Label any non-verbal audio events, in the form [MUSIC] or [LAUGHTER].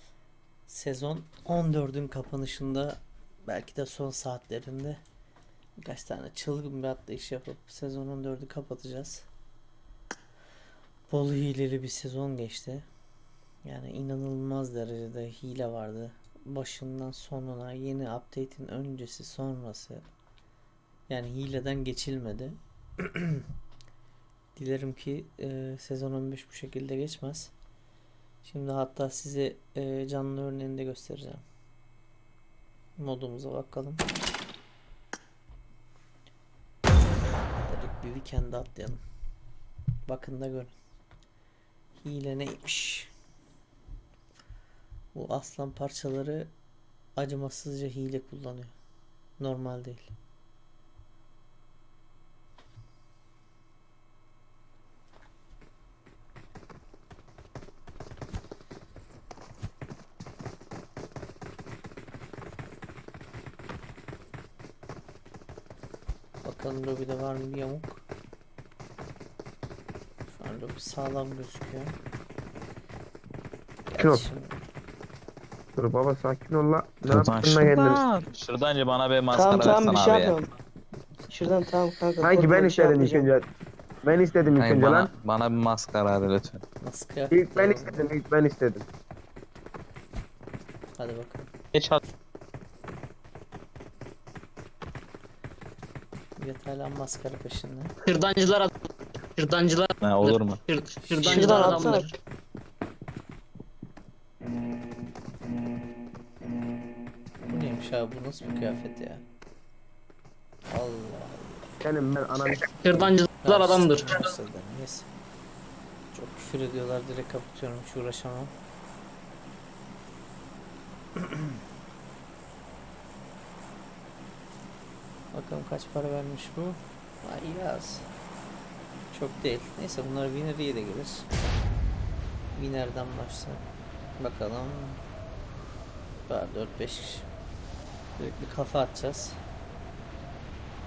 Sezon 14'ün kapanışında belki de son saatlerinde birkaç tane çılgın bir atlayış yapıp sezon 14'ü kapatacağız. Bol hileli bir sezon geçti. Yani inanılmaz derecede hile vardı. Başından sonuna yeni update'in öncesi sonrası. Yani hileden geçilmedi. [CLEARS THROAT] Dilerim ki e, sezon 15 bu şekilde geçmez. Şimdi hatta size e, canlı örneğini de göstereceğim. Modumuza bakalım. Dedik bir weekend atlayalım. Bakın da görün. Hile neymiş? Bu aslan parçaları acımasızca hile kullanıyor. Normal değil. Bakalım lobide var mı bir yamuk. Şu an lobi sağlam gözüküyor. Sakin ol. Dur baba sakin ol la. Ne Şuradan yaptın lan kendini? şuradan. Şuradan önce bana bir maskara Tamam tamam bir versene şey abi. Şuradan tamam kanka. Sanki korkma, ben bir şey istedim ilk yapmayacağım. önce. Ben istedim ilk Hayır, önce bana, lan. bana bir maskara ver lütfen. nasıl kıyafet? İlk ben istedim, ilk ben istedim. Hadi bakalım. Geç at. Millet hala maskara peşinde. Hırdancılar ad- Hırdancılar Ha, olur mu? hır, Şuradan Hırdancılar atsana. adamdır. Bu neymiş abi bu nasıl bir kıyafet ya? Allah Allah. Senin ben ananı Hırdancılar Ya, adamdır. Neyse. Çok küfür ediyorlar direkt kapatıyorum hiç uğraşamam. [CLEARS THROAT] Bakalım kaç para vermiş bu. Ha, iyi az. Çok değil. Neyse bunlar Winner'ye de gelir. Winner'dan başla. Bakalım. Daha 4-5 kişi. Direkt bir kafa atacağız.